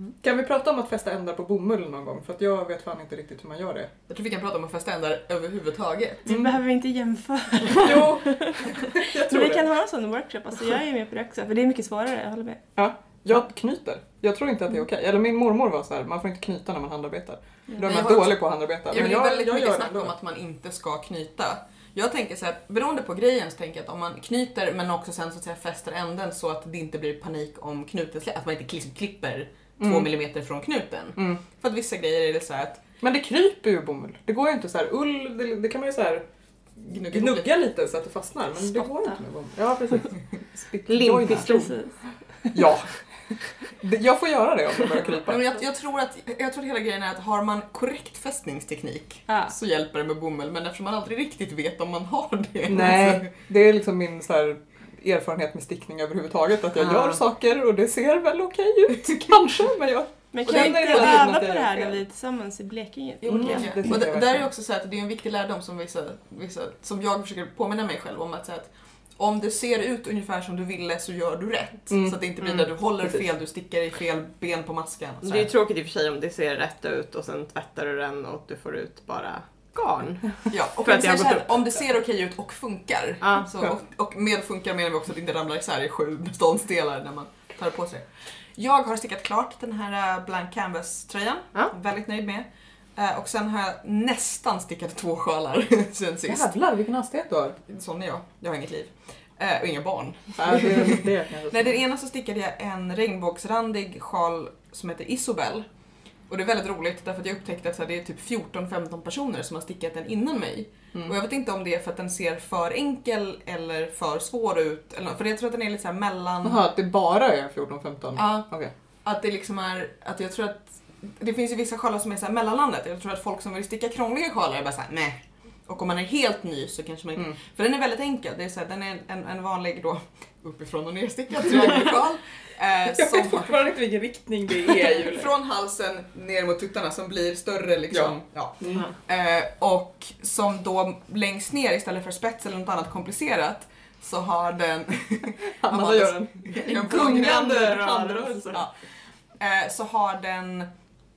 Kan vi prata om att fästa ändar på bomull någon gång? För att jag vet fan inte riktigt hur man gör det. Jag tror vi kan prata om att fästa ändar överhuvudtaget. Vi behöver inte jämföra. Jo, Mm. jag Men tror vi det. kan ha en sån workshop, alltså jag är med på det också. För det är mycket svårare, jag håller med. Jag knyter. Jag tror inte att det är okej. Eller min mormor var så här, man får inte knyta när man handarbetar. Då Men är jag man har- dålig på att handarbeta. Ja, men det är väldigt mycket gör det snack ändå. om att man inte ska knyta. Jag tänker så här, beroende på grejen så tänker jag att om man knyter men också sen så att säga fäster änden så att det inte blir panik om knuten slä- att man inte kli- klipper två Mm. millimeter från knuten. Mm. För att vissa grejer är det så här att Men det kryper ju bomull. Det går ju inte så här. Ull, det, det kan man ju så här gnugga ihop lite. gnugga lite så att det fastnar. Men det går Spotta. inte med bomull. Ja, precis. Spit- Limpistol. Precis. Ja. Det- Jag får göra det om det börjar Nej, krypa. men jag, jag, tror att, jag tror att hela grejen är att har man korrekt fästningsteknik Ja. så hjälper det med bomull men eftersom man aldrig riktigt vet om man har det. Nej, det är liksom min så här erfarenhet med stickning överhuvudtaget. Att jag Ah. gör saker och det ser väl okej ut kanske. Men jag... Men Och kan vi den är inte hela tiden öva att på jag det gör här när fel. vi är tillsammans i Blekinge? Jo, Mm, det det kanske. tycker och det, jag där är verkligen. också så här att det är en viktig lärdom som, vissa, vissa, som jag försöker påminna mig själv om. Att, så här att om det ser ut ungefär som du ville så gör du rätt. Mm. Så att det inte blir Mm. där du håller Precis. fel, du stickar i fel ben på masken. Så Det är ju här. tråkigt i och för sig om det ser rätt ut och sen tvättar du den och du får ut bara garn. Ja, och För om, det att jag ser har så gått här, om det ser okej ut och funkar. Ja. så, och, och med funkar menar vi också att det inte ramlar isär i sju beståndsdelar när man tar på sig. Jag har stickat klart den här eh, Blank Canvas-tröjan. Ja. Väldigt nöjd med. Eh, Och sen har jag nästan stickat två sjalar sen sist. Jävlar vilken hastighet du har. Sån är jag. Jag har inget liv. Eh, och inga barn. Ja, det är det kanske. Nej, den ena så stickade jag en regnbågsrandig sjal som heter Isobel. Och det är väldigt roligt därför att jag upptäckte att så här, det är typ 14-15 personer som har stickat den innan mig. Mm. Och jag vet inte om det är för att den ser för enkel eller för svår ut. Eller, för jag tror att den är lite så här mellan... Jaha, att det bara är 14-15? Ja, Okej. att det liksom är... Att jag tror att... Det finns ju vissa sjalar som är så här mellanlandet. Jag tror att folk som vill sticka krångliga sjalar är bara såhär, nej. Och om man är helt ny så kanske man inte... Mm. För den är väldigt enkel. Det är så här, den är en, en vanlig då uppifrån och nerstickad triangelsjal. Eh, Jag vet som, fortfarande inte vilken riktning det är Julia. från halsen ner mot tuttarna som blir större liksom. Ja. Mm. Eh, och som då längst ner istället för spets eller något annat komplicerat så har den Amanda Amanda- gör en, en gungande handrörelse. Ja. Eh, så har den